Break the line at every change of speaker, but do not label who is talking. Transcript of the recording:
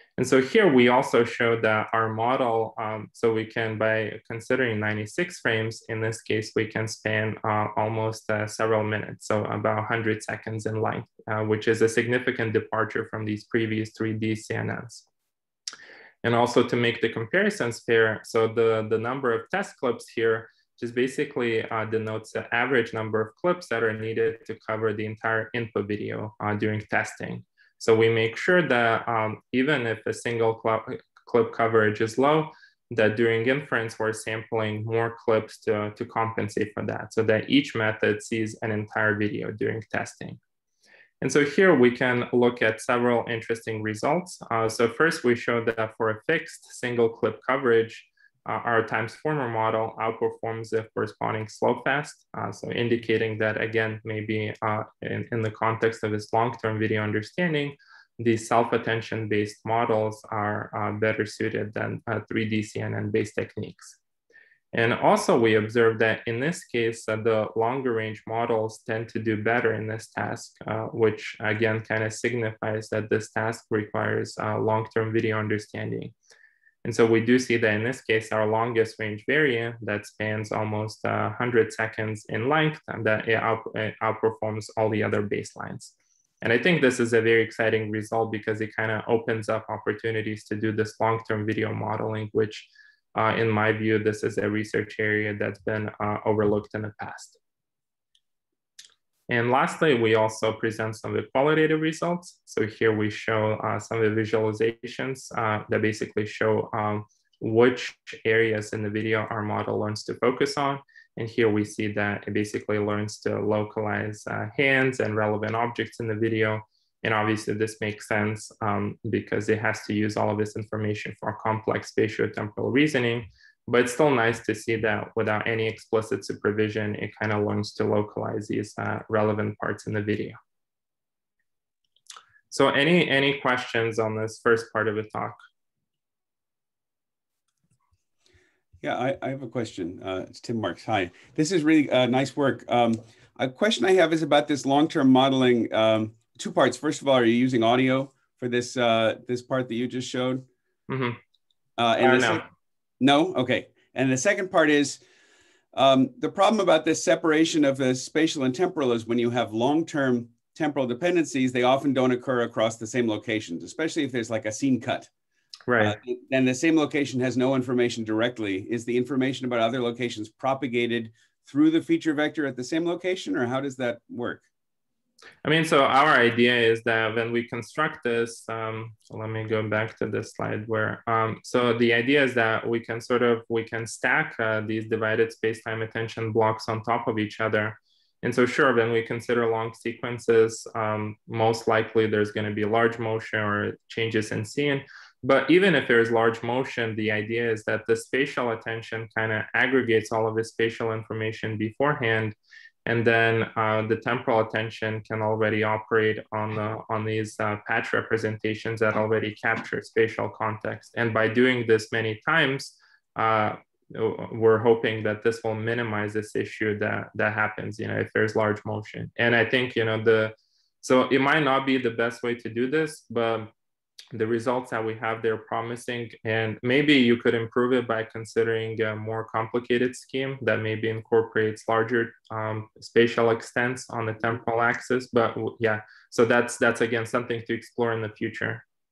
And so here we also showed that our model, um, so we can, by considering 96 frames, in this case, we can span uh, almost uh, several minutes, so about 100 seconds in length, uh, which is a significant departure from these previous 3D CNNs. And also to make the comparisons fair, so the, the number of test clips here just basically uh, denotes the average number of clips that are needed to cover the entire input video uh, during testing. So we make sure that um, even if a single clip coverage is low, that during inference, we're sampling more clips to, to compensate for that so that each method sees an entire video during testing. And so here we can look at several interesting results. Uh, so first we showed that for a fixed single clip coverage, uh, our timesformer model outperforms the corresponding SlowFast. Uh, so indicating that again, maybe uh, in, in the context of this long-term video understanding, these self-attention based models are uh, better suited than 3D uh, CNN based techniques. And also we observed that in this case, uh, the longer range models tend to do better in this task, which again kind of signifies that this task requires long-term video understanding. And so we do see that in this case, our longest range variant that spans almost uh, 100 seconds in length, and that it, out, it outperforms all the other baselines. And I think this is a very exciting result because it kind of opens up opportunities to do this long-term video modeling, which uh, in my view, this is a research area that's been uh, overlooked in the past. And lastly, we also present some of the qualitative results. So here we show uh, some of the visualizations uh, that basically show um, which areas in the video our model learns to focus on. And here we see that it basically learns to localize uh, hands and relevant objects in the video. And obviously this makes sense um, because it has to use all of this information for complex spatiotemporal reasoning. But it's still nice to see that without any explicit supervision, it kind of learns to localize these uh, relevant parts in the video. So any, any questions on this first part of the talk?
Yeah, I, I have a question. Uh, it's Tim Marks. Hi. This is really uh, nice work. Um, a question I have is about this long-term modeling. Um, two parts. First of all, are you using audio for this uh, this part that you just showed?
Mm -hmm.
uh, and no. No? Okay. And the second part is um, the problem about this separation of the spatial and temporal is when you have long-term temporal dependencies, they often don't occur across the same locations, especially if there's like a scene cut.
Right. Uh,
and the same location has no information directly. Is the information about other locations propagated through the feature vector at the same location, or how does that work?
I mean, so our idea is that when we construct this, um, so let me go back to this slide where, um, so the idea is that we can sort of, we can stack uh, these divided space-time attention blocks on top of each other. And so sure, when we consider long sequences, um, most likely there's gonna be large motion or changes in scene. But even if there's large motion, the idea is that the spatial attention kind of aggregates all of the spatial information beforehand and then uh, the temporal attention can already operate on the, on these uh, patch representations that already capture spatial context. And by doing this many times, uh, we're hoping that this will minimize this issue that that happens. You know, if there's large motion. And I think you know the so it might not be the best way to do this, but the results that we have they're promising and maybe you could improve it by considering a more complicated scheme that maybe incorporates larger um, spatial extents on the temporal axis but yeah. So that's that's again something to explore in the future.